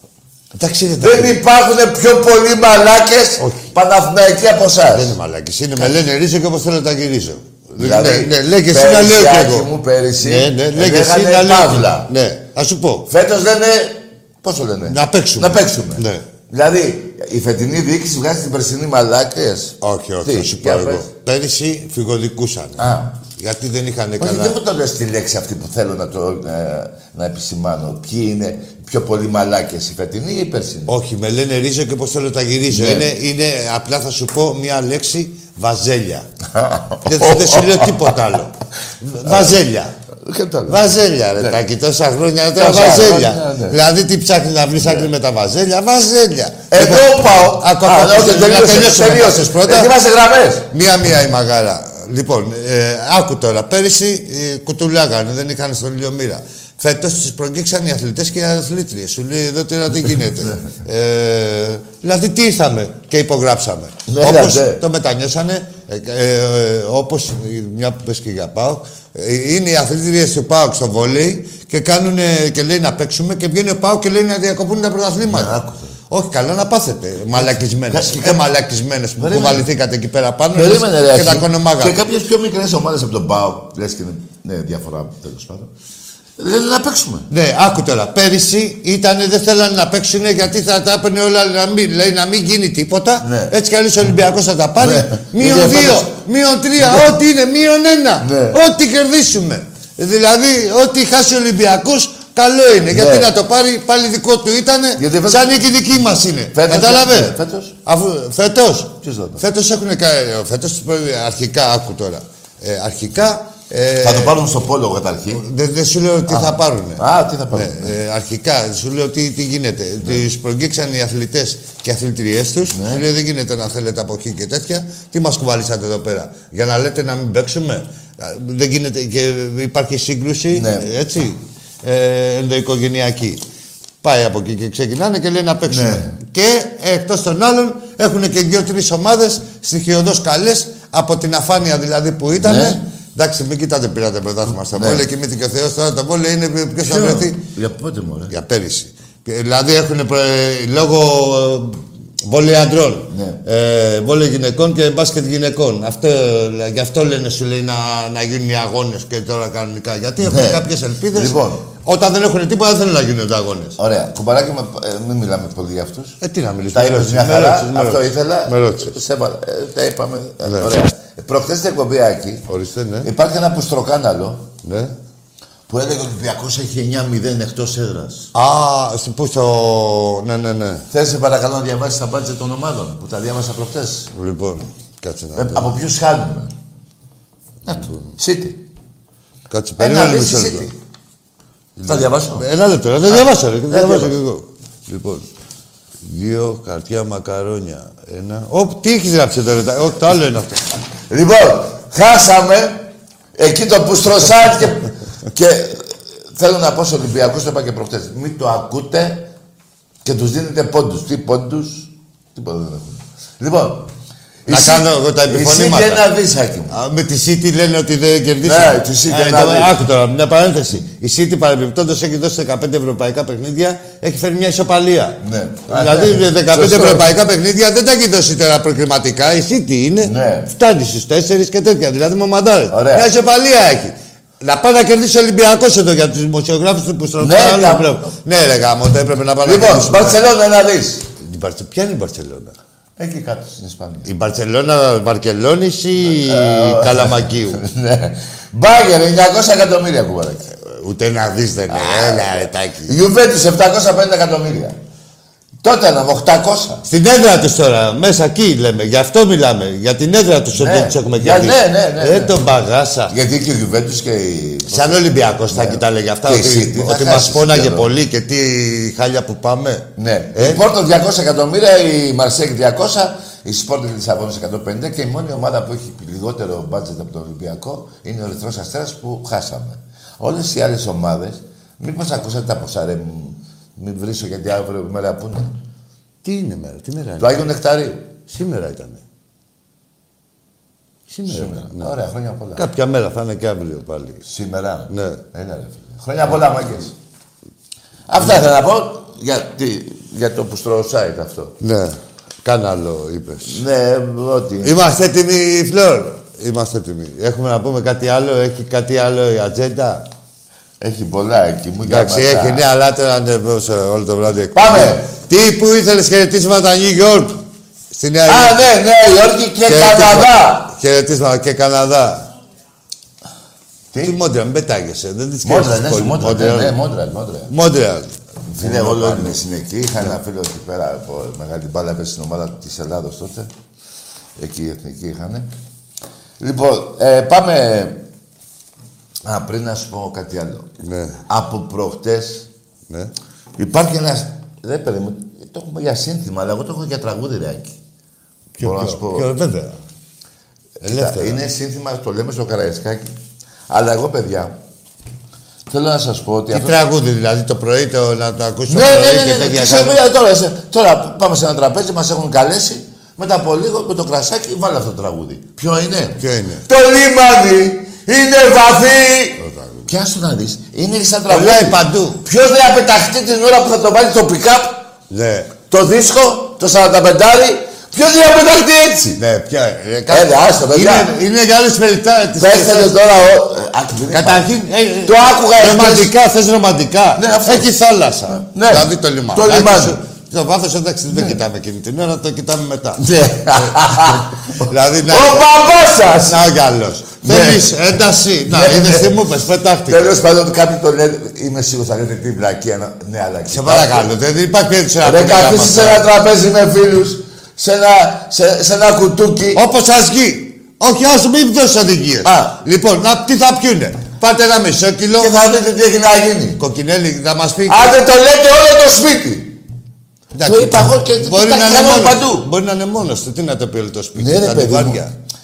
Εντάξει, είναι τα Δεν υπάρχουν πιο πολλοί μαλάκες Παναθηναϊκοί από εσάς. Δεν είναι μαλάκι. Είναι με λένε ρίζο και όπω θέλω τα γυρίζω. Δηλαδή, ναι, ναι, λέει και εσύ να λέω πέρυσι, και Άκη εγώ. μου, πέρυσι, ναι, ναι, λέει και εσύ λέγανε να λέω. και εγώ. Παύλα. Ναι, α σου πω. Φέτος λένε, πώς το λένε, Να παίξουμε. Να παίξουμε. Ναι. Δηλαδή, η φετινή διοίκηση βγάζει την περσινή μαλάκες. Όχι, όχι, Τι, θα σου πω για εγώ. πες. Πέρυσι φυγοδικούσαν. Α. Γιατί δεν είχαν Όχι, δεν καλά. μου το λες τη λέξη αυτή που θέλω να, το, ε, να επισημάνω. Ποιοι είναι οι πιο πολλοί μαλάκες, η φετινή ή η περσινή. Όχι, με λένε ρίζο και πώ θέλω τα γυρίζω. Ναι. Είναι, είναι, απλά θα σου πω μία λέξη βαζέλια. δεν, δεν σου λέω τίποτα άλλο. βαζέλια. Κατάλαβα. Βαζέλια, ρε τάκι, τόσα χρόνια τώρα Ναι. Τόσα βαζέλια. χρόνια, ναι. Δηλαδή τι ψάχνει να βρει άκρη με τα βαζέλια, βαζέλια. Εγώ πάω. Ακόμα, Α, ναι, άκουσε, όχι, να τελειώσουμε. Άκουσες πρώτα. Εκεί είμαστε γραμμέ. Μία-μία η μαγάρα. Λοιπόν, ε, άκου τώρα. Πέρυσι ε, κουτουλάγανε, δεν είχαν στον ήλιο μοίρα. Φέτο τι προκύξαν οι αθλητέ και οι αθλήτριε. Σου λέει εδώ τώρα τι γίνεται. ε, δηλαδή τι ήρθαμε και υπογράψαμε. Ναι, Όπως ναι. το μετανιώσανε, ε, ε, ε, όπω μια που πες και για πάω, είναι οι αθλήτριε του ΠΑΟΚ στο βολέι και, κάνουν, και λέει να παίξουμε και βγαίνει ο ΠΑΟΚ και λέει να διακοπούν τα Ναι, πρωταθλήματα. άκουσα. Όχι, καλά να πάθετε. Μαλακισμένε. Ε, μαλακισμένε που Περίμενε. κουβαληθήκατε εκεί πέρα πάνω Περίμενε, ρε. Ε, και τα αρχή. κονομάγα. Ε, Και κάποιε πιο μικρέ ομάδε από τον Πάο, λε και είναι ναι, διαφορά τέλο πάντων. Λένε να παίξουμε. Ναι, άκου τώρα. Πέρυσι ήταν, δεν θέλανε να παίξουν γιατί θα τα έπαιρνε όλα να μην, λέει, να μην γίνει τίποτα. Ναι. Έτσι κι αλλιώ ο Ολυμπιακό θα τα πάρει. Ναι. Μείον Δεν δύο, διαφωνείς. μείον τρία, ό,τι είναι, μείον ένα. Ναι. Ό,τι κερδίσουμε. Δηλαδή, ό,τι χάσει ο Ολυμπιακό, καλό είναι. Γιατί να το πάρει πάλι δικό του ήταν, Ναι. Γιατί φέτος- σαν νίκη δική μα είναι. Φέτος- Κατάλαβε. ναι, φέτος. Αφού, φέτος. Ποιος θα το- Φέτος έχουν κάνει. Φέτος, ε, αρχικά, άκου τώρα. Ε, αρχικά. ε, Θα το πάρουν στο πόλο καταρχήν. δεν δεν σου λέω τι θα πάρουν. Α, τι θα πάρουν. Ναι, ε, αρχικά σου λέω τι, τι γίνεται. Ναι. Του προγγίξαν οι αθλητέ και οι αθλητριέ του. Ναι. Σου λέω δεν γίνεται να θέλετε από εκεί και τέτοια. Τι μα κουβαλήσατε εδώ πέρα. Για να λέτε να μην παίξουμε. Α, Δεν γίνεται και υπάρχει σύγκρουση. Ναι. Έτσι. Ε, ενδοοικογενειακή. Πάει από εκεί και ξεκινάνε και λέει να παίξουμε. Ναι. Και εκτό των άλλων έχουν και δύο-τρει ομάδε στοιχειοδό καλέ από την αφάνεια δηλαδή που ήταν. Ναι. Εντάξει, μην κοιτάτε πήρατε πρωτάθλημα στα Ναι. βόλια, κοιμήθηκε ο Θεό. Τώρα τα βόλια είναι ποιο θα βρεθεί. ε, Για πότε μου, ρε. Για πέρυσι. Ε, Δηλαδή έχουν προ... λόγω ε, βόλεϊ αντρών, Ναι. ε, βόλεϊ γυναικών και μπάσκετ γυναικών. Αυτό, ε, γι' αυτό λένε σου λέει να, να γίνουν οι αγώνε και τώρα κανονικά. Γιατί έχουν Ναι. κάποιε ελπίδε. Λοιπόν. Όταν δεν έχουν τίποτα δεν θέλουν να γίνονται αγώνε. Ωραία. Κουμπαράκι, με, ε, μην μιλάμε πολύ για αυτού. Ε, τι να μιλήσουμε. Τα είπες ρώτησες, μια με χαρά. ρώτησες, με Αυτό ρώτησες. ήθελα. Με ρώτησες. Σε βα- ε, Τα είπαμε. Ε, Ναι. Ωραία. Προχθέ στην εκπομπή Άκη, Ορίστε, ναι. υπάρχει ένα πουστροκάναλο ναι. που έλεγε ότι ο Ολυμπιακό έχει 9-0 εκτό έδρα. Α, στο- πού στο. Ναι, ναι, ναι. Θε σε παρακαλώ να διαβάσει τα μπάτζε των ομάδων που τα διάβασα προχθέ. Λοιπόν, κάτσε να Ε, δω. από ποιου χάνουμε. Να του. Σίτι. Κάτσε, Ένα περίμενε λύση μισό λεπτό. Σίτι. Θα διαβάσω. Ένα λεπτό, ρε, δεν διαβάσα, ρε, δεν δεν διαβάσα κι διαβάζω. εγώ. Λοιπόν, δύο χαρτιά μακαρόνια. Ένα. Ωπ, τι έχεις γράψει εδώ, ρε, τα- Ωπ, το άλλο είναι αυτό. Λοιπόν, χάσαμε εκεί το που στρωσάει και, και θέλω να πω στους Ολυμπιακούς, το είπα και προχτές, μην το ακούτε και τους δίνετε πόντους. Τι πόντους, τίποτα δεν έχουν. Λοιπόν, Να κάνω εγώ τα επιφωνήματα. Εσύ και ένα δεις, Άκη μου. Α, με τη City λένε ότι δεν κερδίσει. Ναι, τη City Α, να ήταν- δει. Άκου τώρα, μια παρένθεση. Η City παρεμπιπτόντως έχει δώσει 15 ευρωπαϊκά παιχνίδια, έχει φέρει μια ισοπαλία. Ναι. Δηλαδή Α, ναι. 15 Σωστό. ευρωπαϊκά παιχνίδια δεν τα έχει δώσει τώρα προκριματικά. Η City είναι. Ναι. Φτάνει στου 4 και τέτοια. Δηλαδή μομαντάρε. Ωραία. Μια ισοπαλία έχει. Να πάει να κερδίσει ο Ολυμπιακό εδώ για του δημοσιογράφου του που στρώνουν. Ναι, άλλο τα- βλέπω. Ναι, ρε γάμο, το έπρεπε να πάει να Λοιπόν, κερδίσουν. Μπαρτσελώνα ένα δεις. Η Μπαρσε- Ποια είναι η Μπαρσελόνα. Εκεί κάτω στην Ισπανία. Η Μπαρσελόνα Βαρκελόνη ή Καλαμακίου. Ναι. Μπάγκερ, 900 εκατομμύρια κουβαράκι. Ούτε να δει δεν είναι. Έλα, ρε, τάκι. Γιουβέντους, 750 εκατομμύρια. Τότε να 800. Στην έδρα του τώρα, μέσα εκεί λέμε, γι' αυτό μιλάμε. Για την έδρα του Ναι. δεν του έχουμε Για- κερδίσει. ναι, ναι, ναι, Δεν ναι. τον παγάσα. Γιατί και ο Γιουβέντους και η... Σαν Ολυμπιακό θα κοιτάνε για αυτά. Και εσύ τι ότι θα ότι μα χάσεις πόναγε τώρα. πολύ και τι χάλια που πάμε. Ναι. Ε? Η Πόρτο 200 εκατομμύρια, η Μαρσέκ 200, η Σπόρτο Λισαβόνα 150 και η μόνη ομάδα που έχει λιγότερο μπάτζετ από τον Ολυμπιακό είναι ο Ερυθρό Αστέρα που χάσαμε. Όλε οι άλλε ομάδε, μήπω ακούσατε τα ποσά, ρε, μ- μην βρίσω γιατί αύριο η μέρα που είναι. Τι είναι η μέρα, τι μέρα Του είναι. Άγιου Νεκταρίου. Σήμερα ήταν. Σήμερα. Σήμερα. Ναι. Ωραία, χρόνια πολλά. Κάποια μέρα θα είναι και αύριο πάλι. Σήμερα. Ναι. Έλα, ρε, φίλε. Χρόνια πολλά, μαγκέ. Αυτά ήθελα να πω για, τη- για το που στρωσάει αυτό. Ναι. Κάνε άλλο, είπε. Ναι, ότι. Είμαστε έτοιμοι, Φλόρ. Είμαστε έτοιμοι. Έχουμε να πούμε κάτι άλλο, έχει κάτι άλλο η ατζέντα. Έχει πολλά εκεί μου για Εντάξει, ματσά. έχει ναι, αλλά τώρα είναι εδώ όλο το βράδυ. Πάμε. Τι που ήθελε χαιρετίσματα New York στη Νέα Υόρκη. Α, ναι, Νέα Υόρκη και Χαιρετίσματα- Καναδά. Χαιρετίσματα και Καναδά. Τι? Τι μόντρα, μην πετάγεσαι. Δεν τη Μόντρα, ναι, Μόντρα, ναι, Μόντρα, Μόντρα. Μόντρα. Φίλε, εγώ Λόρινε είναι εκεί. Είχα ένα φίλο εκεί πέρα από μεγάλη μπάλα, έπαιζε στην ομάδα τη Ελλάδο τότε. Εκεί η εθνική είχαν. Λοιπόν, ε, πάμε. Α, πριν να σου πω κάτι άλλο. Ναι, Από προχτές ναι. υπάρχει ένα. Δεν παιδί μου, το έχουμε για σύνθημα, αλλά εγώ το έχω για τραγούδι, Ρεάκι. Μπορώ να σου πω. Και βέβαια. Κοίτα, Ε, Ελεύθερα. είναι σύνθημα, το λέμε στο Καραϊσκάκι. Αλλά εγώ, παιδιά, Θέλω να σα πω ότι Τι αυτό. τραγούδι δηλαδή το πρωί το, να το ακούσει Ναι, το ναι, πρωί ναι, και ναι, ναι. τέτοια Ξέρω, καλά. μίλα τώρα, σε- τώρα πάμε σε ένα τραπέζι, μα έχουν καλέσει. Μετά από λίγο με το κρασάκι βάλε αυτό το τραγούδι. Ποιο είναι? Ποιο είναι? Το λιμάνι είναι βαθύ. Και άστο να δει, είναι σαν Το τραγούδι. λέει παντού. Ποιο λέει να πεταχτεί την ώρα που θα το βάλει το pick-up, Ναι, το δίσκο, το 45 Ποιο λέει να πεταχτεί έτσι. ναι, πια. ε, κα- Έλα, άστο, παιδιά. Είναι, είναι για άλλες περιπτώσεις. της- Πέστε τώρα. ο- ε, α, δεν Καταρχήν, ε, Το άκουγα ε, εχθές. ρομαντικά, θες ρομαντικά. Ναι, αυτό. Έχει θάλασσα. Ναι. Δηλαδή το λιμάνι. Το λιμάνι. Το βάθος εντάξει δεν το κοιτάμε εκείνη την ώρα, το κοιτάμε μετά. Ναι. δηλαδή να, Ο παπά σα! να ο Γάλλος. Ναι. Θέλεις ένταση. Να, Ναι. είδες τι μου είπες, πετάχτηκα. Τέλο πάντων, κάποιοι το λένε. Είμαι σίγουρο θα λέτε τι βλακία. να- Ναι, αλλά Σε παρακαλώ, δεν υπάρχει περίπτωση να Ρε πούμε τα καθίσει μας. σε ένα τραπέζι με φίλου, σε ένα, σε, σε ένα κουτούκι. Όπως σας βγει. Όχι, ας μην δώσει οδηγίες. Α. Λοιπόν, να, τι θα πιούνε. Πάτε ένα μισό κιλό. Και θα δείτε τι έχει να γίνει. Κοκκινέλη, να μας πει. Αν δεν το λέτε όλο το σπίτι. Εντάξει. Το είπα εγώ και μπορεί τα να, είναι κάνω μόνος, παντού. μπορεί να είναι μόνος του. Τι να το πει όλο το σπίτι. Ναι, τα ρε παιδί λιβάρια.